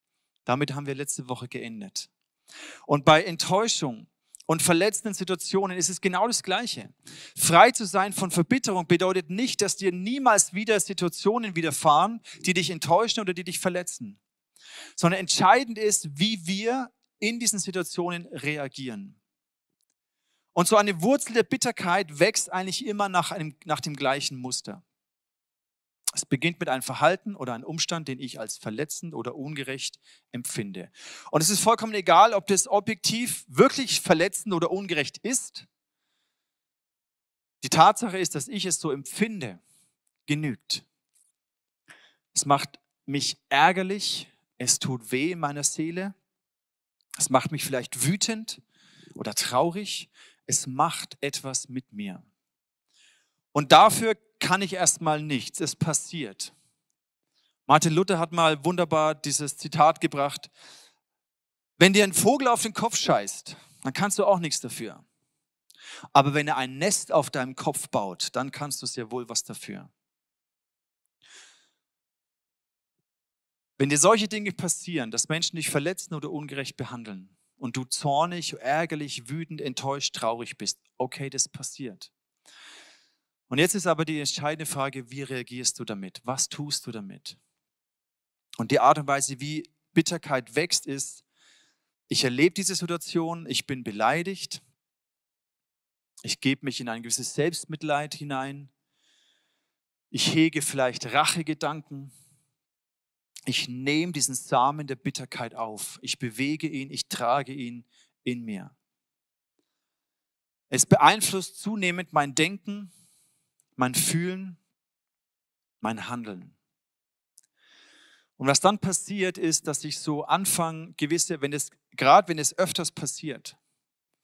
Damit haben wir letzte Woche geendet. Und bei Enttäuschung und verletzenden Situationen ist es genau das Gleiche. Frei zu sein von Verbitterung bedeutet nicht, dass dir niemals wieder Situationen widerfahren, die dich enttäuschen oder die dich verletzen, sondern entscheidend ist, wie wir in diesen Situationen reagieren. Und so eine Wurzel der Bitterkeit wächst eigentlich immer nach, einem, nach dem gleichen Muster. Es beginnt mit einem Verhalten oder einem Umstand, den ich als verletzend oder ungerecht empfinde. Und es ist vollkommen egal, ob das objektiv wirklich verletzend oder ungerecht ist. Die Tatsache ist, dass ich es so empfinde, genügt. Es macht mich ärgerlich, es tut weh in meiner Seele, es macht mich vielleicht wütend oder traurig, es macht etwas mit mir. Und dafür kann ich erstmal nichts. Es passiert. Martin Luther hat mal wunderbar dieses Zitat gebracht. Wenn dir ein Vogel auf den Kopf scheißt, dann kannst du auch nichts dafür. Aber wenn er ein Nest auf deinem Kopf baut, dann kannst du sehr wohl was dafür. Wenn dir solche Dinge passieren, dass Menschen dich verletzen oder ungerecht behandeln und du zornig, ärgerlich, wütend, enttäuscht, traurig bist, okay, das passiert. Und jetzt ist aber die entscheidende Frage, wie reagierst du damit? Was tust du damit? Und die Art und Weise, wie Bitterkeit wächst, ist, ich erlebe diese Situation, ich bin beleidigt, ich gebe mich in ein gewisses Selbstmitleid hinein, ich hege vielleicht Rachegedanken, ich nehme diesen Samen der Bitterkeit auf, ich bewege ihn, ich trage ihn in mir. Es beeinflusst zunehmend mein Denken, mein Fühlen, mein Handeln. Und was dann passiert ist, dass ich so anfange, gewisse, wenn es, gerade wenn es öfters passiert,